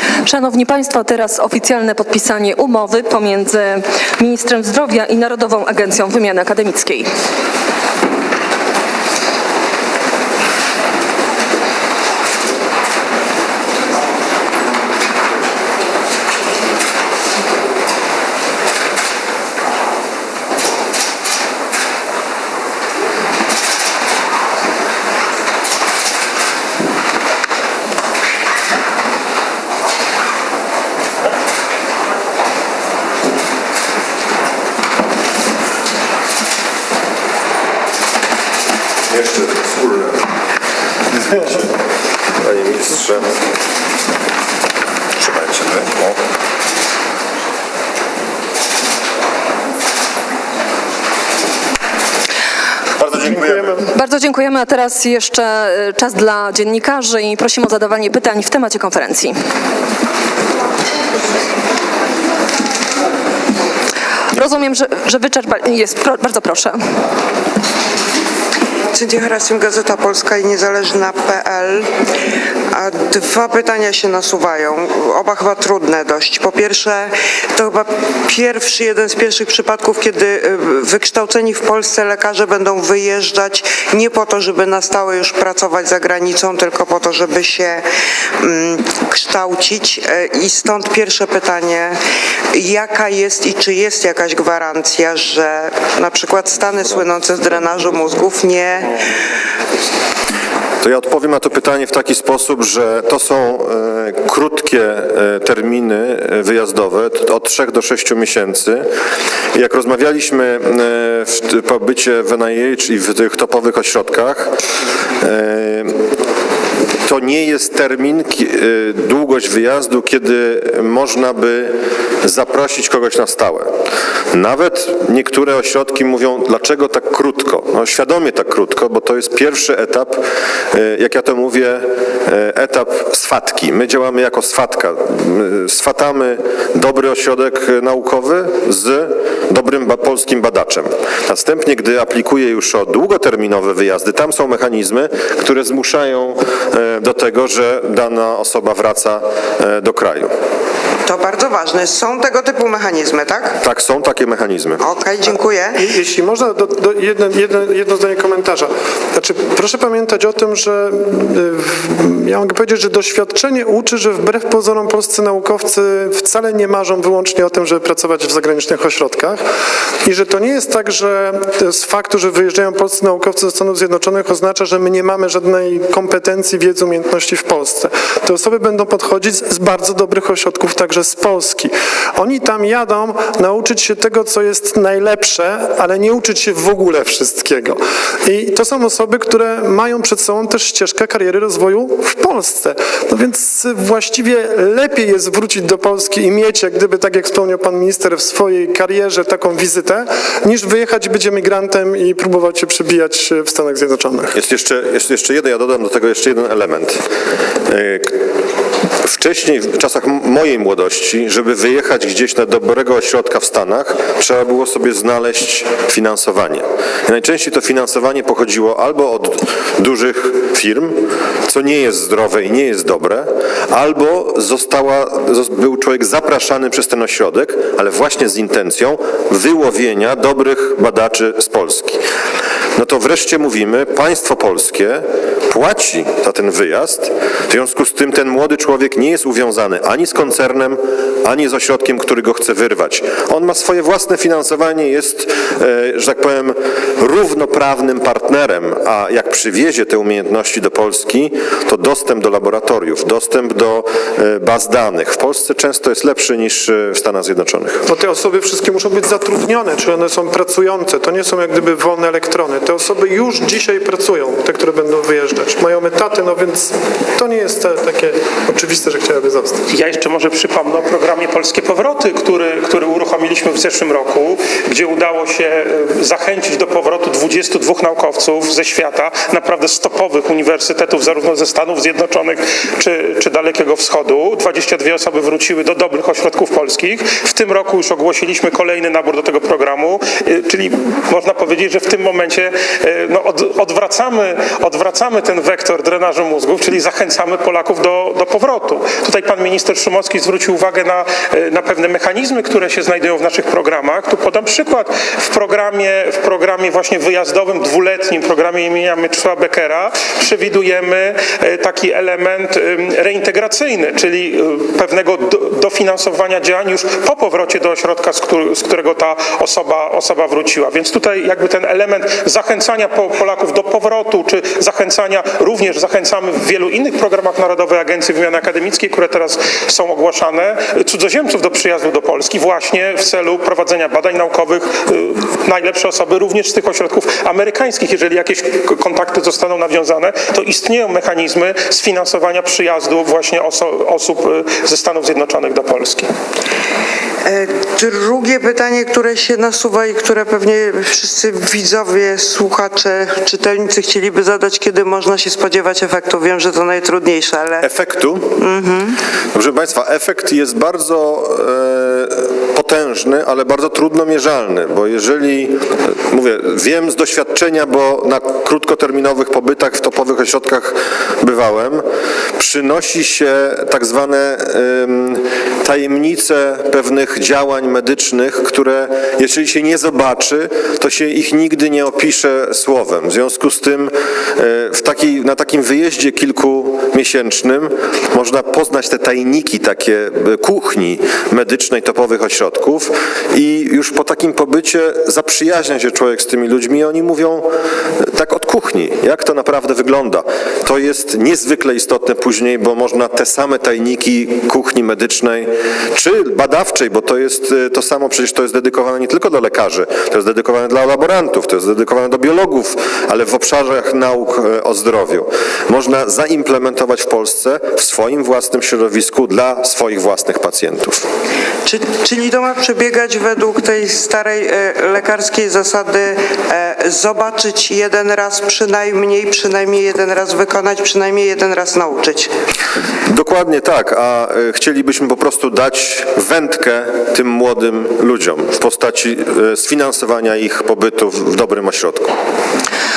Szanowni Państwo, teraz oficjalne podpisanie umowy pomiędzy Ministrem Zdrowia i Narodową Agencją Wymiany Akademickiej. Panie ministrze. Trzymajcie mnie. Bardzo dziękujemy. Bardzo dziękujemy, a teraz jeszcze y, czas dla dziennikarzy i prosimy o zadawanie pytań w temacie konferencji. Rozumiem, że, że wyczerpali. Jest, pro, bardzo proszę. Cynthia Harasym, Gazeta Polska i Niezależna.pl. A dwa pytania się nasuwają, oba chyba trudne dość. Po pierwsze, to chyba pierwszy, jeden z pierwszych przypadków, kiedy y, wykształceni w Polsce lekarze będą wyjeżdżać nie po to, żeby na stałe już pracować za granicą, tylko po to, żeby się mm, kształcić. Y, I stąd pierwsze pytanie, jaka jest i czy jest jakaś gwarancja, że na przykład Stany słynące z drenażu mózgów nie To ja odpowiem na to pytanie w taki sposób, że to są e, krótkie e, terminy e, wyjazdowe, od 3 do 6 miesięcy. Jak rozmawialiśmy w pobycie w NIH i w tych topowych ośrodkach, to nie jest termin, y, długość wyjazdu, kiedy można by zaprosić kogoś na stałe. Nawet niektóre ośrodki mówią, dlaczego tak krótko? No, świadomie tak krótko, bo to jest pierwszy etap, y, jak ja to mówię, y, etap swatki. My działamy jako swatka. My Swatamy dobry ośrodek naukowy z dobrym ba- polskim badaczem. Następnie, gdy aplikuje już o długoterminowe wyjazdy, tam są mechanizmy, które zmuszają e, do tego, że dana osoba wraca e, do kraju. To bardzo ważne. Są tego typu mechanizmy, tak? Tak, są takie mechanizmy. Okej, dziękuję. Je- Jeśli można, do, do jedno, jedno, jedno zdanie komentarza. Znaczy, proszę pamiętać o tym, że y, ja mogę powiedzieć, że doświadczenie uczy, że wbrew pozorom polscy naukowcy wcale nie marzą wyłącznie o tym, żeby pracować w zagranicznych ośrodkach i że to nie jest tak, że z faktu, że wyjeżdżają polscy naukowcy do Stanów Zjednoczonych oznacza, że my nie mamy żadnej kompetencji, wiedzy, umiejętności w Polsce. Te osoby będą podchodzić z z bardzo dobrych ośrodków, także z Polski. Oni tam jadą nauczyć się tego, co jest najlepsze, ale nie uczyć się w ogóle wszystkiego. I to są osoby, które mają przed sobą też ścieżkę kariery rozwoju w Polsce. No więc właściwie lepiej jest wrócić do Polski i mieć, jak gdyby, tak jak wspomniał pan minister, w swojej karierze taką wizytę, niż wyjechać być emigrantem i próbować się przebijać w Stanach Zjednoczonych. Jest jeszcze, jest jeszcze jeden, ja dodam do tego jeszcze jeden element. Wcześniej, w czasach mojej młodości, żeby wyjechać gdzieś na dobrego ośrodka w Stanach, trzeba było sobie znaleźć finansowanie. I najczęściej to finansowanie pochodziło albo od dużych firm, co nie jest zdrowe i nie jest dobre, albo została, zos- był człowiek zapraszany przez ten ośrodek, ale właśnie z intencją wyłowienia dobrych badaczy z Polski. No to wreszcie mówimy, państwo polskie płaci za ten wyjazd, w związku z tym ten młody człowiek nie jest uwiązany ani z koncernem, ani z ośrodkiem, który go chce wyrwać. On ma swoje własne finansowanie, jest, e, że tak powiem, równoprawnym partnerem, a jak przywiezie te umiejętności do Polski, to dostęp do laboratoriów, dostęp do e, baz danych w Polsce często jest lepszy niż e, w Stanach Zjednoczonych. Bo te osoby wszystkie muszą być zatrudnione, czy one są pracujące. To nie są jak gdyby wolne elektrony. Te osoby już dzisiaj pracują, te, które będą wyjeżdżać. Mają etaty, no więc to nie jest te, takie oczywiste, że chciałyby zostać. Ja jeszcze może przypomnę o programie Polskie Powroty, który, który uruchomiliśmy w zeszłym roku, gdzie udało się e, zachęcić do powrotu 22 naukowców ze świata, naprawdę stopowych uniwersytetów, zarówno ze Stanów Zjednoczonych czy, czy Dalekiego Wschodu. 22 osoby wróciły do dobrych ośrodków polskich. W tym roku już ogłosiliśmy kolejny nabór do tego programu, e, czyli można powiedzieć, że w tym momencie e, no, od, odwracamy, odwracamy ten wektor drenażu mózgów, czyli zachęcamy Polaków do, do powrotu. Tutaj pan minister Szumowski zwrócił uwagę na, e, na pewne mechanizmy, które się znajdują w naszych programach. Tu podam przykład. W programie, w programie właśnie wyjazdowym, dwuletnim programie imienia Mieczysława Beckera przewidujemy e, taki element em, reintegracyjny, czyli e, pewnego do, dofinansowania działań już po powrocie do ośrodka, z, któ- z którego ta osoba, osoba wróciła. Więc tutaj jakby ten element zachęcania po, Polaków do powrotu, czy zachęcania, również zachęcamy w wielu innych programach Narodowej Agencji Wymiany Akademickiej, które teraz są ogłaszane, cudzoziemców do przyjazdu do Polski właśnie w celu prowadzenia badań naukowych. y, Najlepsze osoby również z tych ośrodków amerykańskich. Jeżeli jakieś kontakty zostaną nawiązane, to istnieją mechanizmy sfinansowania przyjazdu właśnie oso- osób y, ze Stanów Zjednoczonych do Polski. E, Drugie pytanie, które się nasuwa i które pewnie wszyscy widzowie, słuchacze, czytelnicy chcieliby zadać, kiedy można się spodziewać efektu. Wiem, że to najtrudniejsze, ale efektu. Proszę Państwa, efekt jest bardzo e, potężny, ale bardzo trudno mierzalny, bo jeżeli, mówię, wiem z doświadczenia, bo na krótkoterminowych pobytach w topowych ośrodkach bywałem, przynosi się tak zwane em, tajemnice pewnych działań medycznych, które jeżeli się nie zobaczy, to się ich nigdy nie opisze słowem. W związku z tym e, w na takim wyjeździe kilkumiesięcznym można poznać te tajniki takie e, kuchni medycznej topowych ośrodków i już po takim pobycie zaprzyjaźnia się człowiek z tymi ludźmi i oni mówią e, tak od kuchni, jak to naprawdę wygląda. To jest niezwykle istotne później, bo można te same tajniki kuchni medycznej czy badawczej, bo to jest e, to samo, przecież to jest dedykowane nie tylko do lekarzy, to jest dedykowane dla laborantów, to jest dedykowane do biologów, ale w obszarach nauk e, o zdrowiu. Można zaimplementować w Polsce w swoim własnym środowisku dla swoich własnych pacjentów. Czy, czyli to ma przebiegać według tej starej e, lekarskiej zasady e, zobaczyć jeden raz przynajmniej, przynajmniej jeden raz wykonać, przynajmniej jeden raz nauczyć. Dokładnie tak, a e, chcielibyśmy po prostu dać wędkę tym młodym ludziom w postaci sfinansowania ich pobytu w dobrym ośrodku.